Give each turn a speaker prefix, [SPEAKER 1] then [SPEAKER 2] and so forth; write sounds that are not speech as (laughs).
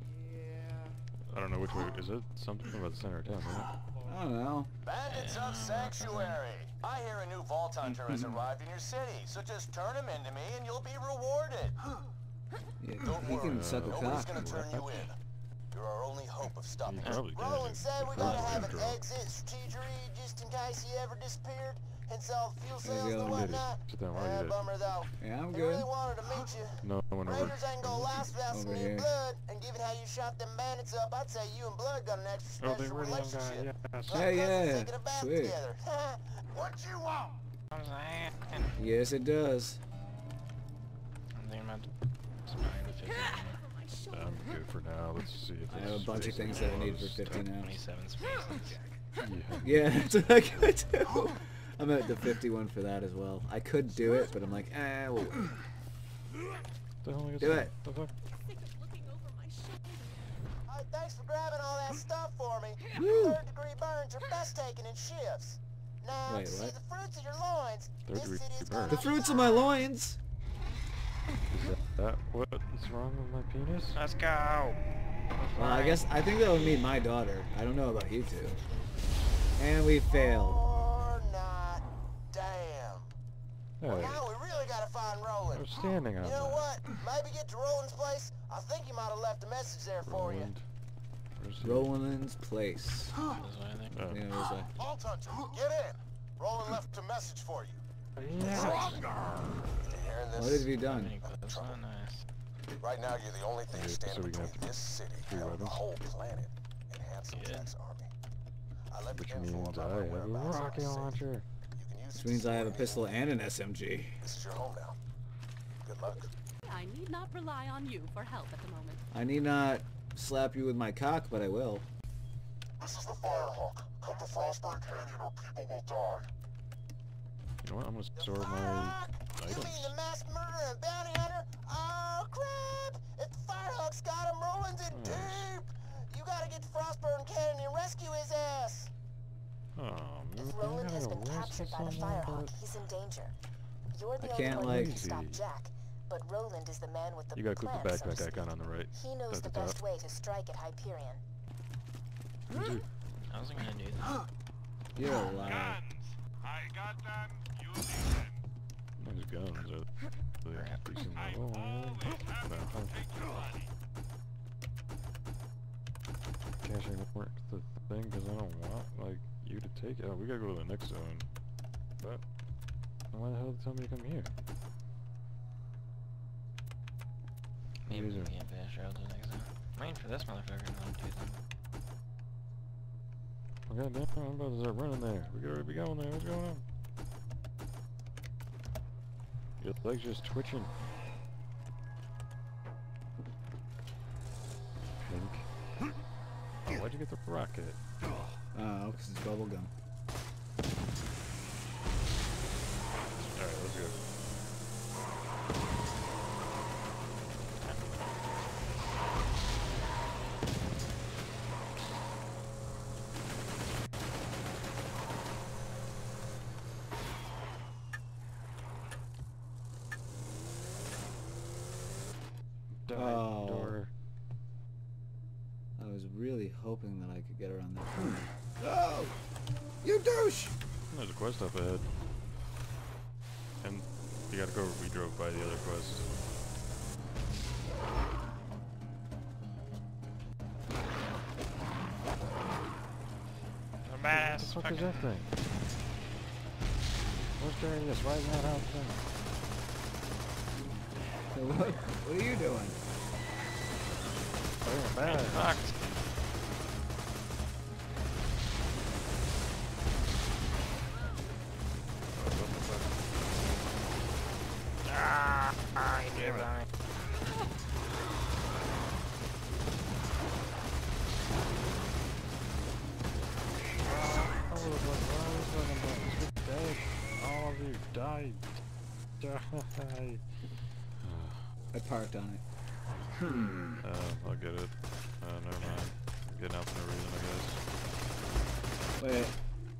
[SPEAKER 1] Yeah.
[SPEAKER 2] I don't know which way. Is it something about the center of town, isn't it?
[SPEAKER 3] I don't know.
[SPEAKER 4] Bandits of Sanctuary. I hear a new Vault hmm, Hunter has hmm, hmm. arrived in your city, so just turn him into me and you'll be rewarded. (gasps)
[SPEAKER 3] Yeah,
[SPEAKER 4] Don't
[SPEAKER 3] he can
[SPEAKER 4] worry,
[SPEAKER 3] suck
[SPEAKER 4] nobody's gonna turn you in. You're our only hope of stopping
[SPEAKER 2] You
[SPEAKER 4] us. Roland said we gotta have an exit strategy just in case he ever disappeared. Hence all the fuel
[SPEAKER 3] There's
[SPEAKER 4] sales and whatnot.
[SPEAKER 2] Sit down,
[SPEAKER 4] Uh, bummer though.
[SPEAKER 3] Yeah, I'm
[SPEAKER 4] They
[SPEAKER 3] good.
[SPEAKER 4] really wanted to meet you.
[SPEAKER 2] No one over.
[SPEAKER 4] Raiders ain't gonna last without some new blood, and given how you shot them bandits up, I'd say you and Blood got an extra
[SPEAKER 2] Oh,
[SPEAKER 4] special
[SPEAKER 2] they were the guy.
[SPEAKER 4] relationship.
[SPEAKER 2] Yes.
[SPEAKER 4] Like
[SPEAKER 3] Yeah, yeah.
[SPEAKER 4] taking a bath
[SPEAKER 3] Sweet.
[SPEAKER 4] together. (laughs) what you want?
[SPEAKER 3] Yes, it does.
[SPEAKER 5] I'm thinking about smelling the 50.
[SPEAKER 2] I'm good for now. Let's see if
[SPEAKER 3] I have a bunch of things that I need for 50 now.
[SPEAKER 5] 27 spaces. (laughs)
[SPEAKER 2] Yeah.
[SPEAKER 3] Yeah, that's what I could do. (laughs) I'm at the 51 for that as well. I could do it, but I'm like, eh, we'll wait.
[SPEAKER 2] The hell am I gonna
[SPEAKER 3] Do it.
[SPEAKER 2] The fuck?
[SPEAKER 4] Hey, thanks for grabbing all that stuff for me.
[SPEAKER 3] Woo.
[SPEAKER 4] Third degree burns are best taken in shifts. Now,
[SPEAKER 3] Wait,
[SPEAKER 4] to see the fruits of your loins,
[SPEAKER 2] Third degree
[SPEAKER 4] city's
[SPEAKER 2] burn.
[SPEAKER 3] The fruits of my loins.
[SPEAKER 2] Is that, that what is wrong with my penis?
[SPEAKER 5] Let's go.
[SPEAKER 3] Well, I guess I think that would mean my daughter. I don't know about you two. And we failed.
[SPEAKER 4] Or not. Damn. Well, now we really gotta find
[SPEAKER 2] I
[SPEAKER 4] Roland.
[SPEAKER 2] was standing on
[SPEAKER 4] You know
[SPEAKER 2] that.
[SPEAKER 4] what? Maybe get to Roland's place. I think he might have left a message there for you.
[SPEAKER 2] Roland. Where's he?
[SPEAKER 3] Roland's place. (gasps)
[SPEAKER 5] This way, I think.
[SPEAKER 2] Oh.
[SPEAKER 3] Yeah, there's a-
[SPEAKER 4] Vault Hunter, get in. Roland left a message for you.
[SPEAKER 2] Yeah.
[SPEAKER 4] Hearing
[SPEAKER 3] What have you done?
[SPEAKER 5] Mini clips, nice.
[SPEAKER 4] Right now, you're the only thing
[SPEAKER 2] Yeah,
[SPEAKER 4] standing
[SPEAKER 2] so
[SPEAKER 4] between this city
[SPEAKER 2] free
[SPEAKER 4] and the whole planet and Handsome
[SPEAKER 5] Yeah.
[SPEAKER 4] Jack's army. I left
[SPEAKER 2] Which
[SPEAKER 4] the info
[SPEAKER 2] means
[SPEAKER 4] about
[SPEAKER 2] I
[SPEAKER 4] my
[SPEAKER 2] have a
[SPEAKER 4] whereabouts
[SPEAKER 2] rocket
[SPEAKER 4] safe.
[SPEAKER 2] launcher.
[SPEAKER 4] You can use
[SPEAKER 3] Which means I have a pistol and an SMG.
[SPEAKER 4] This is your home now. Good luck.
[SPEAKER 6] I need not rely on you for help at the moment.
[SPEAKER 3] I need not slap you with my cock, but I will.
[SPEAKER 4] This is the Firehawk. Come to Frostburn Canyon or people will die.
[SPEAKER 2] You know what? I'm gonna store my
[SPEAKER 4] You mean the mass murderer and bounty hunter? Oh crap! If the Firehawk's got him, Roland's in oh,
[SPEAKER 2] Nice.
[SPEAKER 4] deep! You gotta get to Frostburn Canyon and rescue his ass!
[SPEAKER 2] Oh
[SPEAKER 7] If Roland has been captured by the
[SPEAKER 2] someone,
[SPEAKER 7] Firehawk, he's in danger. You're the
[SPEAKER 3] I
[SPEAKER 7] only
[SPEAKER 3] can't,
[SPEAKER 7] one
[SPEAKER 3] like-
[SPEAKER 7] who can stop Jack, but Roland is the man with the
[SPEAKER 2] You gotta click the
[SPEAKER 7] plan, so to
[SPEAKER 2] backpack icon on the right.
[SPEAKER 7] He knows the
[SPEAKER 2] the
[SPEAKER 7] best
[SPEAKER 2] top.
[SPEAKER 7] way to strike at Hyperion. Hmm?
[SPEAKER 2] Dude,
[SPEAKER 5] I wasn't gonna do that.
[SPEAKER 3] You're a liar.
[SPEAKER 8] Guns! I got them using them.
[SPEAKER 2] Those guns are the decent
[SPEAKER 8] I
[SPEAKER 2] level.
[SPEAKER 8] always have
[SPEAKER 2] No,
[SPEAKER 8] to
[SPEAKER 2] huh.
[SPEAKER 8] take your money.
[SPEAKER 2] Caching work the thing because I don't want like you to take it. Oh, we gotta go to the next zone. But why the hell did they tell me to come here?
[SPEAKER 5] Maybe we can get out to the next zone. Waiting for this motherfucker to not do them.
[SPEAKER 2] Oh, God damn, I'm about to start running there. We gotta be going there. What's going on? Your leg's just twitching. Pink. Oh, why'd you get the rocket?
[SPEAKER 3] Because it's bubble gum.
[SPEAKER 2] Alright, let's go.
[SPEAKER 3] Oh. I was really hoping that I could get around that. Oh! You douche!
[SPEAKER 2] There's a quest up ahead. And you gotta go, we drove by the other quest.
[SPEAKER 5] A
[SPEAKER 2] What the fuck
[SPEAKER 5] fucking
[SPEAKER 2] is that thing? What's doing this? Why is that out thing?
[SPEAKER 3] So what, what are you doing?
[SPEAKER 2] Oh,
[SPEAKER 5] Man,
[SPEAKER 2] bad.
[SPEAKER 5] fucked.
[SPEAKER 3] Parked on it.
[SPEAKER 2] Uh, I'll get it. Uh, never mind. I'm getting out for no reason, I guess.
[SPEAKER 3] Wait.